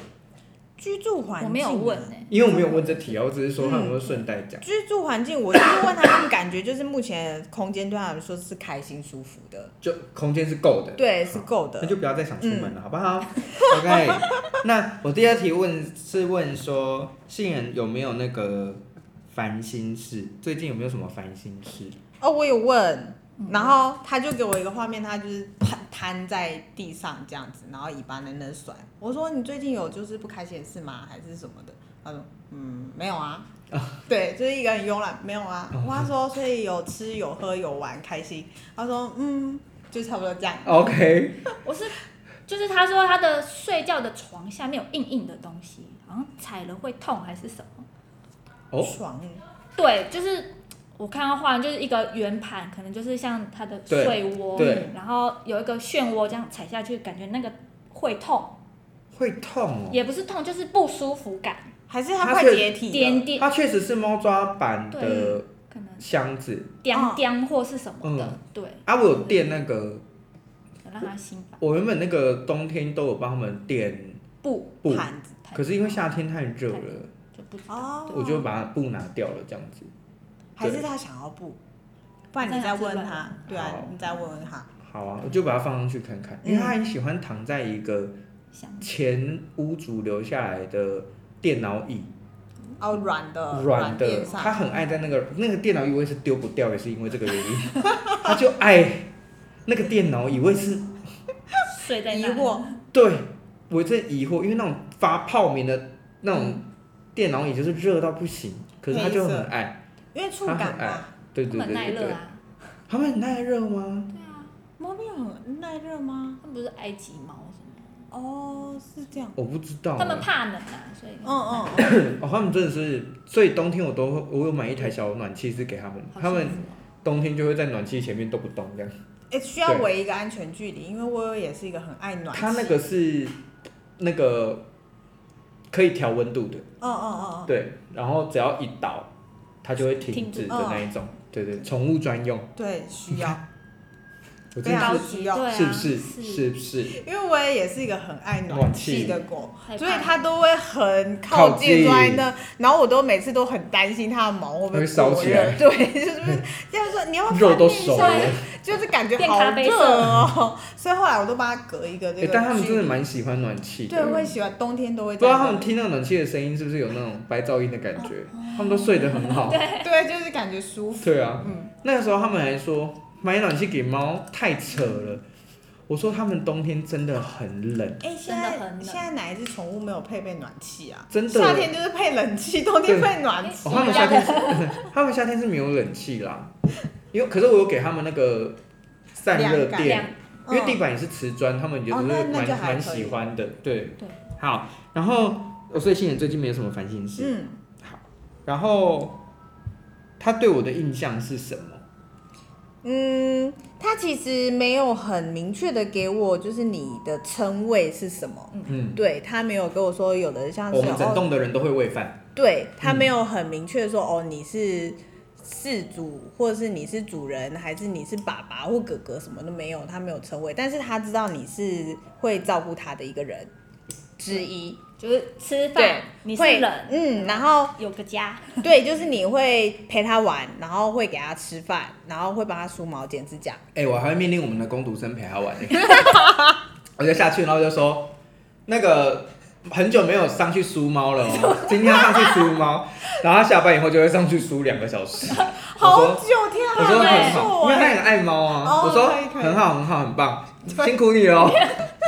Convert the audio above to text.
居住环境，我啊没有问。哎，因为我没有问这题啊，我只是说他们会顺带嗯讲。居住环境，我就是问他他们，感觉就是目前空间对他们说是开心舒服的，就空间是够的。对，是够的那。就不要再想出门了，好不好 ？OK，那我第二题问是问说，杏仁有没有那个烦心事？最近有没有什么烦心事？嗯哦，我有问，然后他就给我一个画面，他就是躺瘫在地上这样子，然后尾巴在那甩。我说你最近有就是不开心的事吗？还是什么的？他说嗯没有啊，对，就是一个很慵懒，没有啊。哦我他说所以有吃有喝有玩开心。他说嗯就差不多这样。 OK，我是，就是他说他的睡觉的床下面有硬硬的东西，好像踩了会痛还是什么。哦，爽，对，就是我看到画就是一个圆盘，可能就是像他的对睡窝，对然后有一个漩涡这样踩下去，感觉那个会哦痛，会痛哦。也不是痛，就是不舒服感，还是他他快是解体了？颠颠它确实是猫抓板的对可能箱子颠哦颠或是什么的，嗯对，啊，我有垫那个，让他心烦。我原本那个冬天都有帮他们垫不，布，盘子可是因为夏天太热了，就不知道。哦，我就把布拿掉了，这样子。还是他想要不，不然你再问他，对啊好，你再问问他。好啊，我就把它放上去看看，因嗯为它很喜欢躺在一个想前屋主留下来的电脑椅，哦，软的，软的垫，上，它很爱在那个那个电脑椅，我也是丢不掉，也是因为这个原因， 它就爱那个电脑椅，我也是睡在疑那里惑，对我真疑惑，因为那种发泡棉的那种电脑椅就是热到不行，可是它就很爱，因为触它感很爱吧，，对他对们对很耐对热对，啊，它们很耐热吗？对啊，猫咪很耐热吗？他们不是埃及猫什么哦，是这样，我不知道的，欸，他们怕冷啊，所以嗯嗯，嗯哦，他们真的是，所以冬天我都会，我有买一台小暖气是给他们，好他们幸福哦冬天就会在暖气前面都不动这样。哎，需要对围一个安全距离，因为我也是一个很爱暖气，它那，个是那个可以调温度的，嗯嗯嗯嗯，对，然后只要一倒，它就会停停止止的那一哦种，对对，宠物专用，对，需要，我对真啊的高是级，要对啊，是是不是是是不是？因为我也是一个很爱暖气的狗。害怕所以它都会很靠近坐在那，然后我都每次都很担心它的毛会不会会烧过起热来对， 就是这样说，你要不要肉都翻面熟了，上哎、就是感觉变好咖啡热哦， 所以后来我都帮它隔一个这个距离。但他们真的蛮喜欢暖气的，对，我不会喜欢冬天都会知在道那。他们听到暖气的声音是不是有那种白噪音的感觉？他们都睡得很好，哦 对，就是感觉舒服。对啊，嗯，那个时候他们还说买暖气给猫太扯了，我说他们冬天真的很冷，哎，现真的在很冷现在哪一只宠物没有配备暖气啊？真的。夏天就是配冷气，冬天配暖气哦，他们夏天是， 他们夏天是没有冷气啦，因为可是我有给他们那个散热凉感垫，因为地嗯板也是瓷砖，他们也哦是那那蛮就还蛮可以喜欢的，对对。好，然后我所以新人最近没有什么烦心事，嗯，然后他对我的印象是什么？嗯，它其实没有很明确的给我，就是你的称谓是什么。嗯，对它没有给我说有的像是我们整哦，栋的人都会喂饭，对它嗯没有很明确地说哦你是事主，或者是你是主人，还是你是爸爸或哥哥什么都没有，它没有称谓，但是它知道你是会照顾它的一个人之一，就是对吃饭，你是会人，嗯，然后有个家，嗯对，就是你会陪它玩，然后会给它吃饭，然后会帮它梳毛、剪指甲，哎、我还会命令我们的工读生陪他 玩、欸，我就下去，然后就说那个。很久没有上去梳猫了哦，今天要上去梳猫，然后他下班以后就会上去梳两个小时。好久天啊，我说没欸很错好，因为他哎，很爱猫啊。哦我说可以可以很好，很好，很棒，对辛苦你了。哦